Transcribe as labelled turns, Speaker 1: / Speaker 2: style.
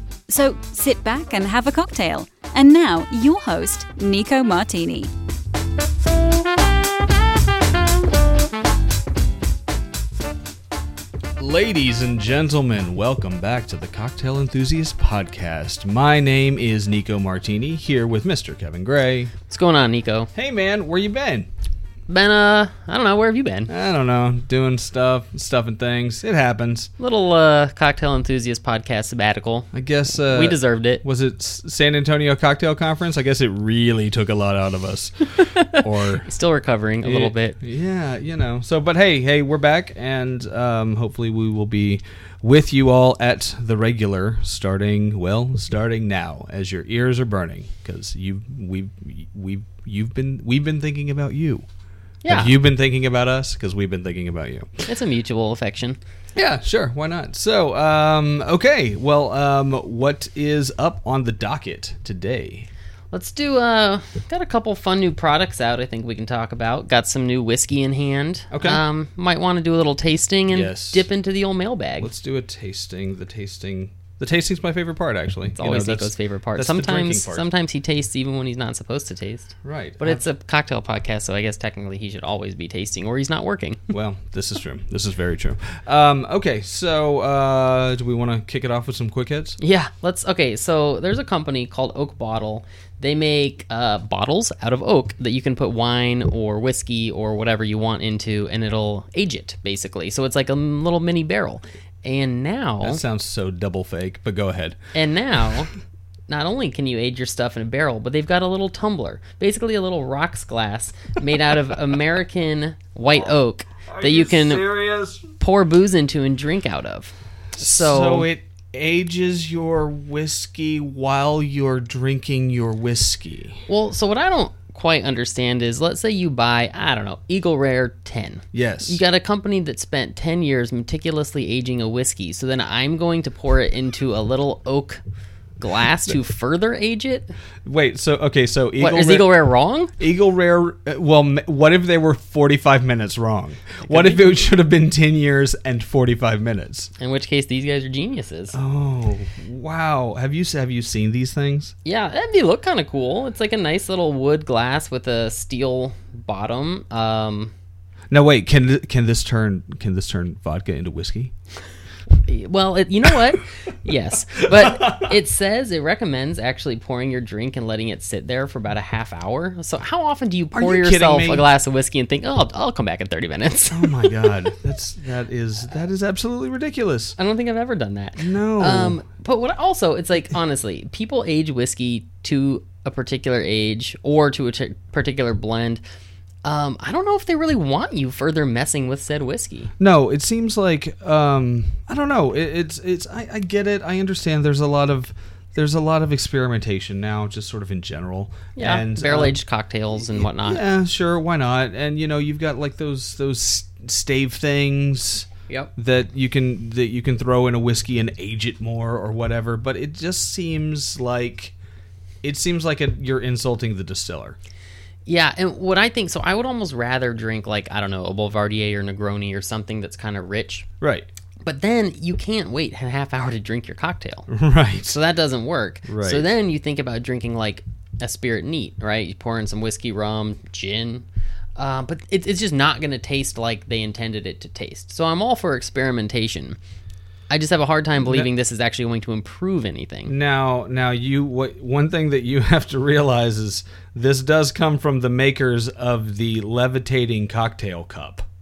Speaker 1: So sit back and have a cocktail. And now, your host, Nico Martini.
Speaker 2: Ladies and gentlemen, welcome back to the Cocktail Enthusiast Podcast. My name is Nico Martini, here with Mr. Kevin Gray.
Speaker 3: What's going on, Nico?
Speaker 2: Hey man, where you been?
Speaker 3: Been uh, I don't know, where have you been?
Speaker 2: I don't know, doing stuff, stuffing things. It happens.
Speaker 3: Little uh, cocktail enthusiast podcast sabbatical.
Speaker 2: I guess uh,
Speaker 3: We deserved it.
Speaker 2: Was it S- San Antonio Cocktail Conference? I guess it really took a lot out of us. or
Speaker 3: Still recovering a little bit.
Speaker 2: Yeah, you know. So, but hey, hey, we're back, and um, hopefully we will be with you all at the regular starting well, starting now, as your ears are burning because you we we you've been we've been thinking about you.
Speaker 3: Yeah,
Speaker 2: Have you been thinking about us? Because we've been thinking about you.
Speaker 3: it's a mutual affection.
Speaker 2: Yeah, sure. Why not? So, um, okay. Well, um, what is up on the docket today?
Speaker 3: Let's do. Uh, got a couple fun new products out. I think we can talk about. Got some new whiskey in hand.
Speaker 2: Okay.
Speaker 3: Um, might want to do a little tasting and
Speaker 2: Yes.
Speaker 3: dip into the old mailbag.
Speaker 2: Let's do a tasting. The tasting. The tasting's my favorite part, actually.
Speaker 3: it's always Nico's favorite part. Sometimes, sometimes he tastes even when he's not supposed to taste.
Speaker 2: Right.
Speaker 3: But it's a cocktail podcast, so I guess technically he should always be tasting, or he's not working.
Speaker 2: well, this is true. This is very true. Um, okay, so uh, do we want to kick it off with some quick hits?
Speaker 3: Yeah, let's. Okay, so there's a company called Oak Bottle. They make uh, bottles out of oak that you can put wine or whiskey or whatever you want into, and it'll age it basically. So it's like a little mini barrel. And now,
Speaker 2: That sounds so double fake, but go ahead.
Speaker 3: and now, not only can you age your stuff in a barrel, but they've got a little tumbler, basically a little rocks glass made out of American white oak that you, can
Speaker 2: serious.
Speaker 3: pour booze into and drink out of. So,
Speaker 2: it ages your whiskey while you're drinking your whiskey.
Speaker 3: Well, so what I don't quite understand is let's say you buy, I don't know, Eagle Rare 10.
Speaker 2: Yes.
Speaker 3: You got a company that spent 10 years meticulously aging a whiskey. So then I'm going to pour it into a little oak glass to further age it?
Speaker 2: Wait. So okay. So Eagle
Speaker 3: What is
Speaker 2: Ra-
Speaker 3: Eagle Rare wrong?
Speaker 2: Eagle Rare. uh, Well, m- what if they were 45 minutes wrong? What if it should have been 10 years and 45 minutes?
Speaker 3: In which case these guys are geniuses.
Speaker 2: Oh wow! Have you s- have you seen these things?
Speaker 3: Yeah, that'd be look kind of cool. It's like a nice little wood glass with a steel bottom. Um
Speaker 2: No, wait. Can th- can this turn can this turn vodka into whiskey?
Speaker 3: Well, it, you know what? yes, but it says it recommends actually pouring your drink and letting it sit there for about a half hour. So, how often do you pour
Speaker 2: you kidding
Speaker 3: yourself
Speaker 2: me?
Speaker 3: a glass of whiskey and think, "Oh, I'll, I'll come back in thirty minutes"?
Speaker 2: Oh my god, that's that is that is absolutely ridiculous.
Speaker 3: I don't think I've ever done that.
Speaker 2: No.
Speaker 3: Um, but what also, it's like honestly, people age whiskey to a particular age or to a t- particular blend. Um, I don't know if they really want you further messing with said whiskey.
Speaker 2: No, it seems like um, I don't know. It, it's it's I, I get it. I understand. There's a lot of there's a lot of experimentation now, just sort of in general.
Speaker 3: Yeah,
Speaker 2: and,
Speaker 3: barrel
Speaker 2: um,
Speaker 3: aged cocktails and whatnot.
Speaker 2: Yeah, sure, why not? And you know, you've got like those those stave things.
Speaker 3: Yep.
Speaker 2: That you can that you can throw in a whiskey and age it more or whatever, but it just seems like it seems like a, you're insulting the distiller.
Speaker 3: Yeah, and what I think so I would almost rather drink like I don't know a Boulevardier or Negroni or something that's kind of rich.
Speaker 2: Right.
Speaker 3: But then you can't wait a half hour to drink your cocktail.
Speaker 2: Right.
Speaker 3: So that doesn't work.
Speaker 2: Mm-hmm. Right.
Speaker 3: So then you think about drinking like a spirit neat, right? You pour in some whiskey, rum, gin. Uh, but it, it's just not going to taste like they intended it to taste. So I'm all for experimentation. I just have a hard time believing this is actually going to improve anything.
Speaker 2: Now, now you what one thing that you have to realize is this does come from the makers of the levitating cocktail cup.